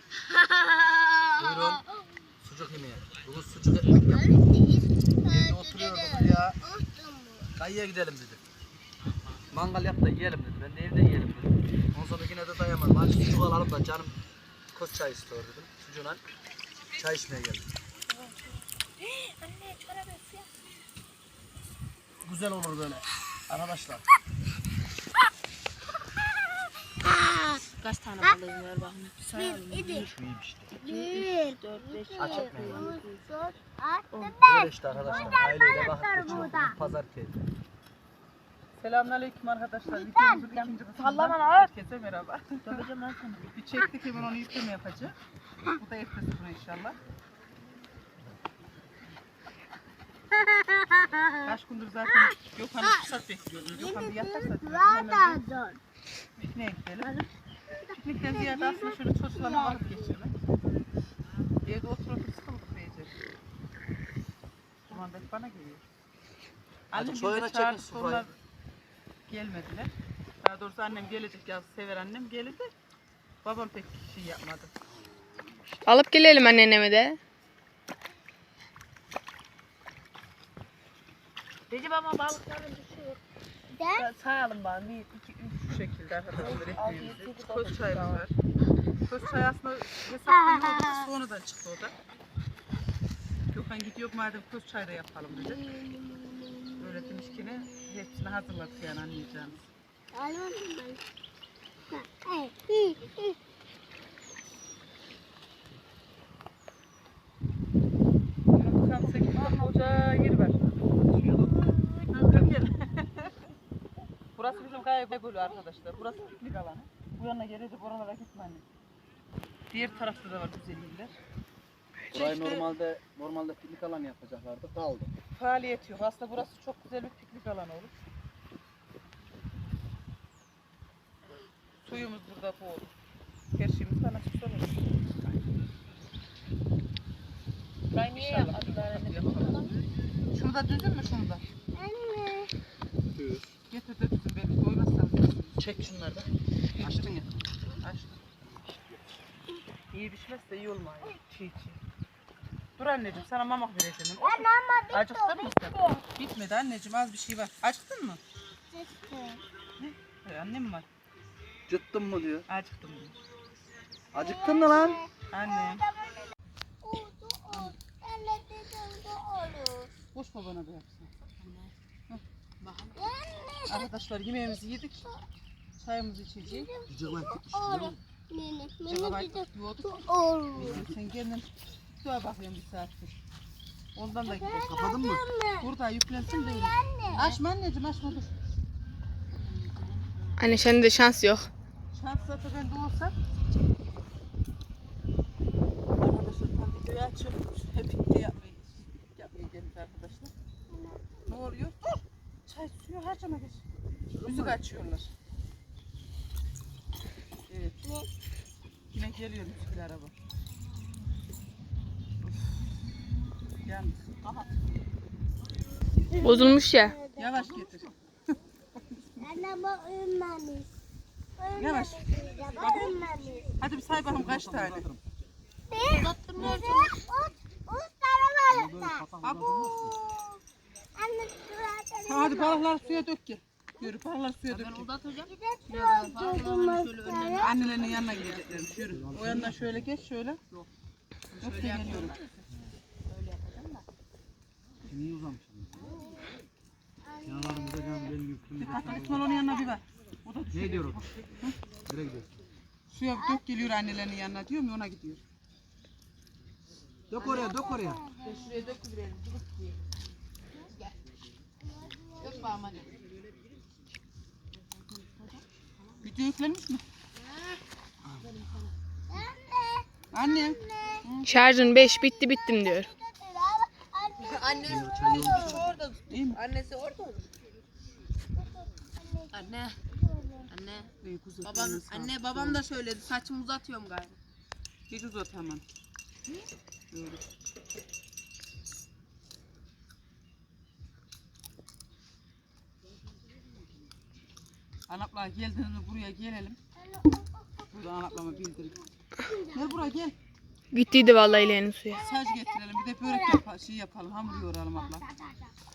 buyurun sucuk yemeği. Bugün sucuk ekmek yaptık. Evde oturuyorduk ya. Kayıya gidelim dedi. Mangal yap da yiyelim dedi. Ben de evde yiyelim dedim. Ondan sonra yine de dayanamadım. Hadi sucuk alalım da canım koz çay istiyor dedim. Sucuğuna çay içmeye geldim. Anne yapıyor. Güzel olur böyle. Arkadaşlar. Kaç tane balığın var bakın. Sayalım. Şu iyiymiş işte. Bir, Dört, beş, Aç etmeyin. üç, dört, altı, Böyle işte arkadaşlar. Aileyle vakit geçiriyoruz. Bugün Pazar keyfi. Selamünaleyküm arkadaşlar. Videomuzun ikinci kısmından herkese merhaba. Bir çektik hemen onu yükleme yapacağız. Bu da ertesi günü inşallah. Kaç gündür zaten Gökhan'ı fırsat bekliyoruz. Gökhan bir yatarsa pikniğe gidelim. Piknikten ziyade aslında şöyle çocuklarla vakit geçirmek. Evde otur otur sıkıldık diyecek. Duman bana geliyor. Annem çekin çağırdı onlar gelmediler. Daha doğrusu annem gelecek ya sever annem geldi. Babam pek şey yapmadı. Alıp gelelim annenemi de. Recep ama balıkların bir şey yok. Dört. Sayalım bana. Bir, iki, üç. Şu şekilde arkadaşlar ekmeğimizi. dokuz çayımız var. Köz çay aslında hesapta yoktu. Sonradan çıktı o da. Gökhan gidiyor madem köz çay da yapalım dedi. Ki ne? Hepsini hazırladık yani anlayacağınız. Alıyorum ben ay, hı, hı. Bunun tam 8 tane ocağı yeri var. Ha, gel. Kaya bölü arkadaşlar. Burası piknik alanı. Bu yana gelecek oralara gitme anne. Diğer tarafta da var güzel yerler. Burayı İşte- normalde normalde piknik alanı yapacaklardı. Kaldı. Faaliyet yok. Aslında burası çok güzel bir piknik alanı olur. Suyumuz burada bol. Her şeyimiz bana çıksa olur. Ben niye İnşallah yapalım. Şurada düzün mü şurada? Anne. Düz. Getir de düzün belki doymazsanız. Çek şunları da. Açtın ya. Açtım. İyi pişmezse iyi olmuyor. Çiğ çiğ. Dur anneciğim sana mamak vereceğim. ben. Otur. Ama Acıktın mı sen? Bitmedi anneciğim az bir şey var. Acıktın mı? bitti. Ee, annem var. Cıttın mı diyor. Acıktım diyor. Acıktın mı lan? Annem. Oldu, oldu. Anne dedim de olur. Boş babana da yapsın. Anne. Arkadaşlar yemeğimizi yedik. Çayımızı içeceğiz. Nene, Cevabı nene dedim yiyorduk. olur. Sen kendin dur bakayım bir saattir. Ondan da gidelim. Kapadın mı? Burada yüklensin de. Açma anneciğim açma dur. Anne senin de şans yok. Şans zaten bende olsa. Arkadaşlar tam videoyu açıyorum. Hep video yapmayı, yapmaya geldik arkadaşlar. Ne oluyor? Dur. Çay suyu harcama geç. Müzik açıyorlar. Evet. Yine geliyor müzikli araba. Of. Yalnız. Aha. Bozulmuş ya. Yavaş getir. Anne bu ünmemiş. Yavaş. Bu ünmemiş. Hadi bir say bakalım kaç tane. Bir, uzattım nerede? Üç, üç tane var. Abo. Anne Hadi balıklar suya dök gel. Yürü balıklar suya dök. gel. Annelerinin yanına gideceklermiş. Yürü. O yandan şöyle geç şöyle. Yok. Yok şöyle geliyorum. Niye uzamış? Yanlarımıza can benim yüklüm. Hatta İsmail onun yanına bir ver. O da düşüyor. Ne diyorum? Nereye gidiyorsun? Suya dök geliyor annelerinin yanına diyorum ya ona gidiyor. Dök oraya, dök oraya. Şuraya dök diye. Dök bakalım hadi. Video yüklenmiş mi? Anne. Şarjın 5 bitti bittim diyor. Annesi orada. İyi mi? Annesi orada mı? Anne. Anne. Baban, anne babam da söyledi. Saçımı uzatıyorum galiba. Hiç uzat hemen. Böyle. Anaplar geldiğinde buraya gelelim. Burada anaplama bildirin. Gel buraya gel. Gittiydi vallahi ileğinin suya. Saç getirelim bir de börek yapalım, şey yapalım, hamur yoğuralım abla.